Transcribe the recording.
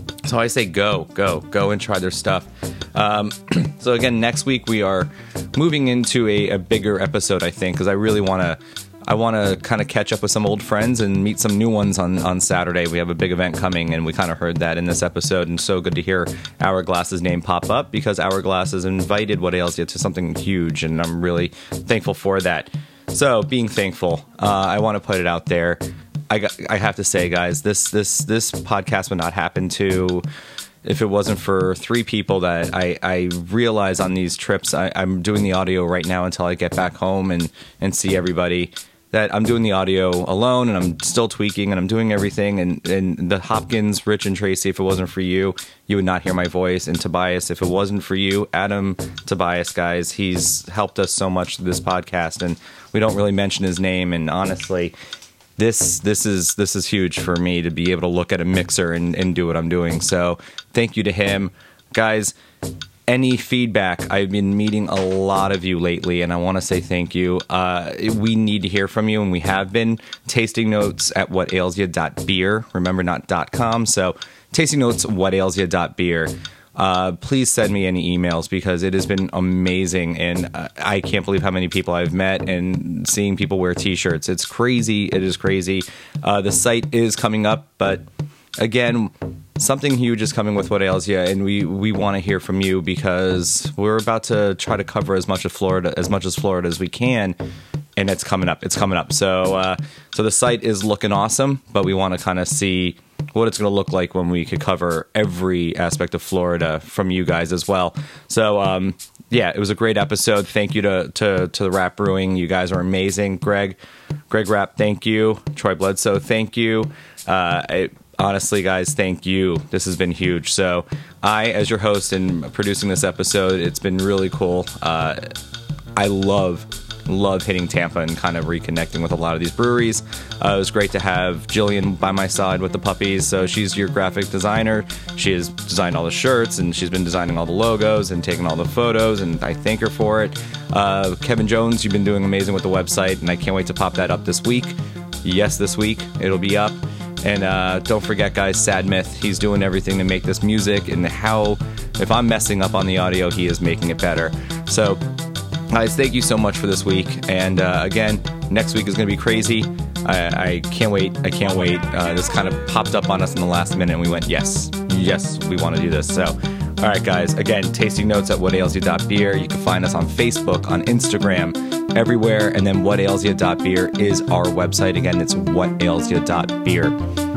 So I say go, go, go and try their stuff. Um, so again, next week we are moving into a, a bigger episode, I think, because I really want to. I want to kind of catch up with some old friends and meet some new ones on, on Saturday. We have a big event coming, and we kind of heard that in this episode. And so good to hear Hourglass's name pop up because Hourglass has invited What Ails You to something huge, and I'm really thankful for that. So, being thankful, uh, I want to put it out there. I got, I have to say, guys, this this this podcast would not happen to if it wasn't for three people that I, I realize on these trips. I, I'm doing the audio right now until I get back home and and see everybody. That I'm doing the audio alone, and I'm still tweaking, and I'm doing everything. And and the Hopkins, Rich, and Tracy. If it wasn't for you, you would not hear my voice. And Tobias, if it wasn't for you, Adam, Tobias, guys, he's helped us so much through this podcast, and we don't really mention his name. And honestly, this this is this is huge for me to be able to look at a mixer and, and do what I'm doing. So thank you to him. Guys, any feedback? I've been meeting a lot of you lately, and I want to say thank you. Uh, we need to hear from you, and we have been tasting notes at whatailsyou.beer. Remember, not dot .com. So tasting notes whatailsyou.beer. Uh, please send me any emails because it has been amazing, and uh, I can't believe how many people I've met and seeing people wear T-shirts. It's crazy. It is crazy. Uh, the site is coming up, but again, something huge is coming with what ails you, and we we want to hear from you because we're about to try to cover as much of Florida as much as Florida as we can. And it's coming up. It's coming up. So, uh, so the site is looking awesome, but we want to kind of see what it's going to look like when we could cover every aspect of Florida from you guys as well. So, um, yeah, it was a great episode. Thank you to to to the Rap Brewing. You guys are amazing, Greg, Greg Rap. Thank you, Troy Bledsoe. Thank you. Uh, I, honestly, guys, thank you. This has been huge. So, I, as your host and producing this episode, it's been really cool. Uh, I love love hitting Tampa and kind of reconnecting with a lot of these breweries. Uh, it was great to have Jillian by my side with the puppies. So she's your graphic designer. She has designed all the shirts and she's been designing all the logos and taking all the photos. And I thank her for it. Uh, Kevin Jones, you've been doing amazing with the website, and I can't wait to pop that up this week. Yes, this week it'll be up. And uh, don't forget, guys, Sad Myth. He's doing everything to make this music, and how if I'm messing up on the audio, he is making it better. So Guys, thank you so much for this week. And uh, again, next week is going to be crazy. I, I can't wait. I can't wait. Uh, this kind of popped up on us in the last minute, and we went, yes, yes, we want to do this. So, all right, guys, again, tasting notes at whatailsyou.beer. You can find us on Facebook, on Instagram, everywhere. And then whatailsyou.beer is our website. Again, it's whatailsyou.beer.